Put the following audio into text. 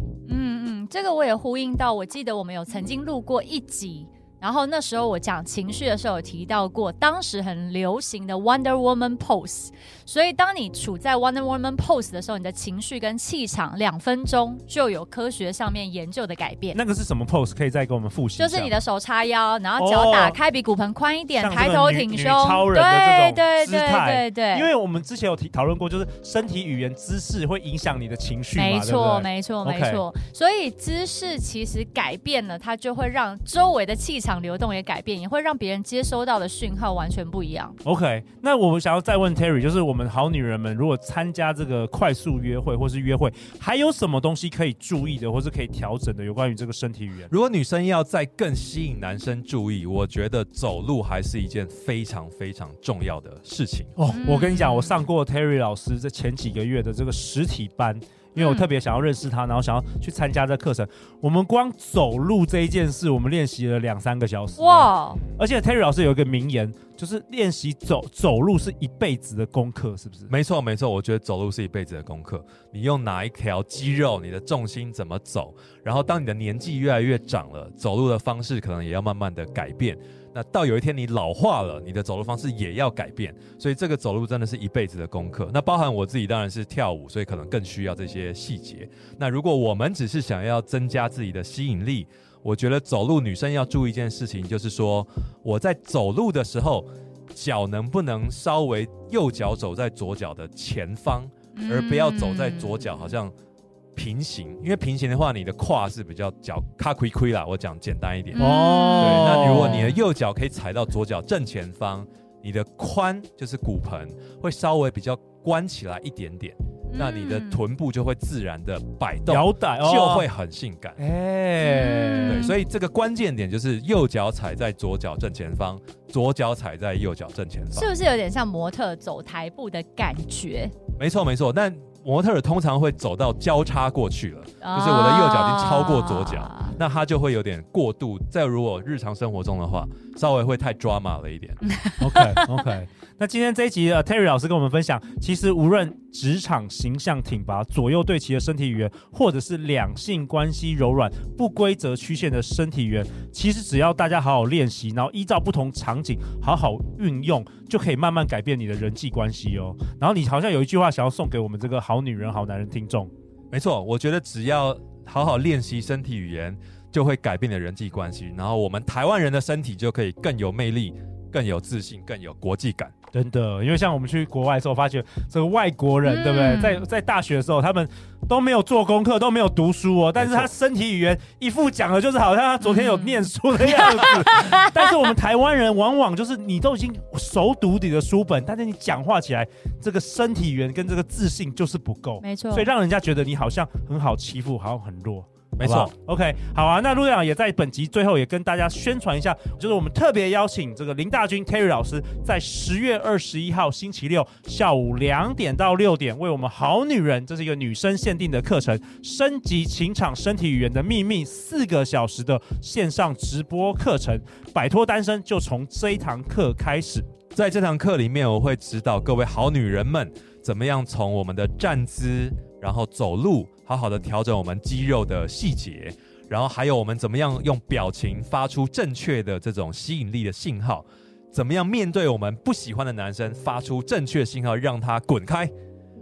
嗯嗯，这个我也呼应到，我记得我们有曾经录过一集。然后那时候我讲情绪的时候有提到过，当时很流行的 Wonder Woman pose。所以当你处在 Wonder Woman pose 的时候，你的情绪跟气场两分钟就有科学上面研究的改变。那个是什么 pose？可以再给我们复习？就是你的手叉腰，然后脚打开，比骨盆宽一点，抬头挺胸，超人的这种对对对对对。因为我们之前有提讨论过，就是身体语言姿势会影响你的情绪。没错没错没错。所以姿势其实改变了，它就会让周围的气场流动也改变，也会让别人接收到的讯号完全不一样。OK，那我们想要再问 Terry，就是我们好女人们如果参加这个快速约会或是约会，还有什么东西可以注意的，或是可以调整的？有关于这个身体语言，如果女生要再更吸引男生注意，我觉得走路还是一件非常非常重要的事情。哦，我跟你讲，我上过 Terry 老师这前几个月的这个实体班。因为我特别想要认识他，然后想要去参加这课程。我们光走路这一件事，我们练习了两三个小时。哇！而且 Terry 老师有一个名言，就是练习走走路是一辈子的功课，是不是？没错，没错。我觉得走路是一辈子的功课。你用哪一条肌肉，你的重心怎么走，然后当你的年纪越来越长了，走路的方式可能也要慢慢的改变。那到有一天你老化了，你的走路方式也要改变，所以这个走路真的是一辈子的功课。那包含我自己当然是跳舞，所以可能更需要这些细节。那如果我们只是想要增加自己的吸引力，我觉得走路女生要注意一件事情，就是说我在走路的时候，脚能不能稍微右脚走在左脚的前方，而不要走在左脚好像。平行，因为平行的话，你的胯是比较脚卡亏亏啦。我讲简单一点哦。对，那如果你的右脚可以踩到左脚正前方，你的髋就是骨盆会稍微比较关起来一点点，嗯、那你的臀部就会自然的摆动，摇摆就会很性感。哎、欸，对，所以这个关键点就是右脚踩在左脚正前方，左脚踩在右脚正前方，是不是有点像模特走台步的感觉？没错，没错，但。模特儿通常会走到交叉过去了，就是我的右脚已经超过左脚，啊、那他就会有点过度。再如果日常生活中的话，稍微会太 drama 了一点。OK OK。那今天这一集，呃，Terry 老师跟我们分享，其实无论职场形象挺拔、左右对齐的身体语言，或者是两性关系柔软、不规则曲线的身体语言，其实只要大家好好练习，然后依照不同场景好好运用，就可以慢慢改变你的人际关系哦。然后你好像有一句话想要送给我们这个好女人、好男人听众。没错，我觉得只要好好练习身体语言，就会改变你的人际关系，然后我们台湾人的身体就可以更有魅力。更有自信，更有国际感，真的。因为像我们去国外的时候，发觉这个外国人，嗯、对不对？在在大学的时候，他们都没有做功课，都没有读书哦。但是他身体语言一副讲的，就是好像他昨天有念书的样子。嗯、但是我们台湾人往往就是你都已经熟读你的书本，但是你讲话起来，这个身体语言跟这个自信就是不够，没错。所以让人家觉得你好像很好欺负，好像很弱。没错，OK，好啊。那陆队长也在本集最后也跟大家宣传一下，就是我们特别邀请这个林大军 Terry 老师，在十月二十一号星期六下午两点到六点，为我们好女人，这是一个女生限定的课程，升级情场身体语言的秘密，四个小时的线上直播课程，摆脱单身就从这一堂课开始。在这堂课里面，我会指导各位好女人们，怎么样从我们的站姿，然后走路。好好的调整我们肌肉的细节，然后还有我们怎么样用表情发出正确的这种吸引力的信号，怎么样面对我们不喜欢的男生发出正确信号，让他滚开。